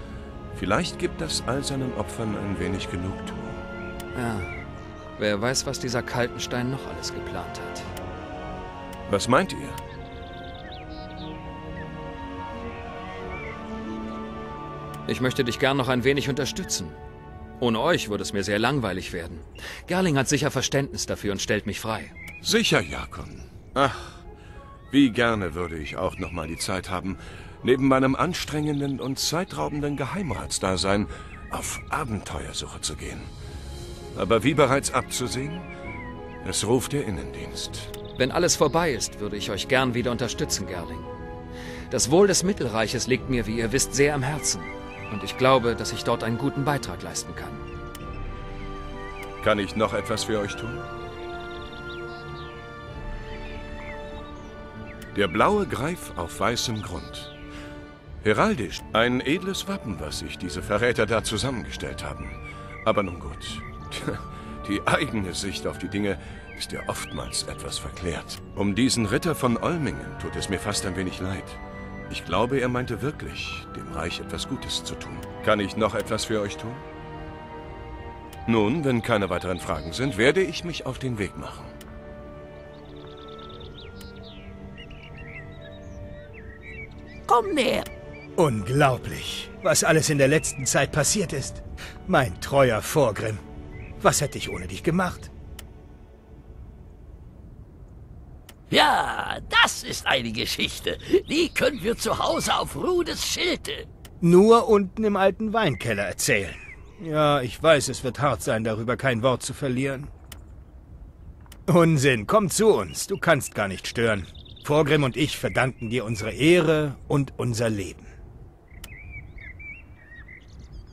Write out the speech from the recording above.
Vielleicht gibt das all seinen Opfern ein wenig Genugtuung. Ja, wer weiß, was dieser Kaltenstein noch alles geplant hat. Was meint ihr? Ich möchte dich gern noch ein wenig unterstützen. Ohne euch würde es mir sehr langweilig werden. Gerling hat sicher Verständnis dafür und stellt mich frei. Sicher, Jakon. Ach, wie gerne würde ich auch noch mal die Zeit haben, neben meinem anstrengenden und zeitraubenden Geheimratsdasein auf Abenteuersuche zu gehen. Aber wie bereits abzusehen, es ruft der Innendienst. Wenn alles vorbei ist, würde ich euch gern wieder unterstützen, Gerling. Das Wohl des Mittelreiches liegt mir, wie ihr wisst, sehr am Herzen. Und ich glaube, dass ich dort einen guten Beitrag leisten kann. Kann ich noch etwas für euch tun? Der blaue Greif auf weißem Grund. Heraldisch, ein edles Wappen, was sich diese Verräter da zusammengestellt haben. Aber nun gut. Die eigene Sicht auf die Dinge ist ja oftmals etwas verklärt. Um diesen Ritter von Olmingen tut es mir fast ein wenig leid. Ich glaube, er meinte wirklich, dem Reich etwas Gutes zu tun. Kann ich noch etwas für euch tun? Nun, wenn keine weiteren Fragen sind, werde ich mich auf den Weg machen. Komm näher. Unglaublich, was alles in der letzten Zeit passiert ist. Mein treuer Vorgrim. Was hätte ich ohne dich gemacht? Ja, das ist eine Geschichte. Die können wir zu Hause auf Rudes Schilde. Nur unten im alten Weinkeller erzählen. Ja, ich weiß, es wird hart sein, darüber kein Wort zu verlieren. Unsinn, komm zu uns. Du kannst gar nicht stören. Vorgrim und ich verdanken dir unsere Ehre und unser Leben.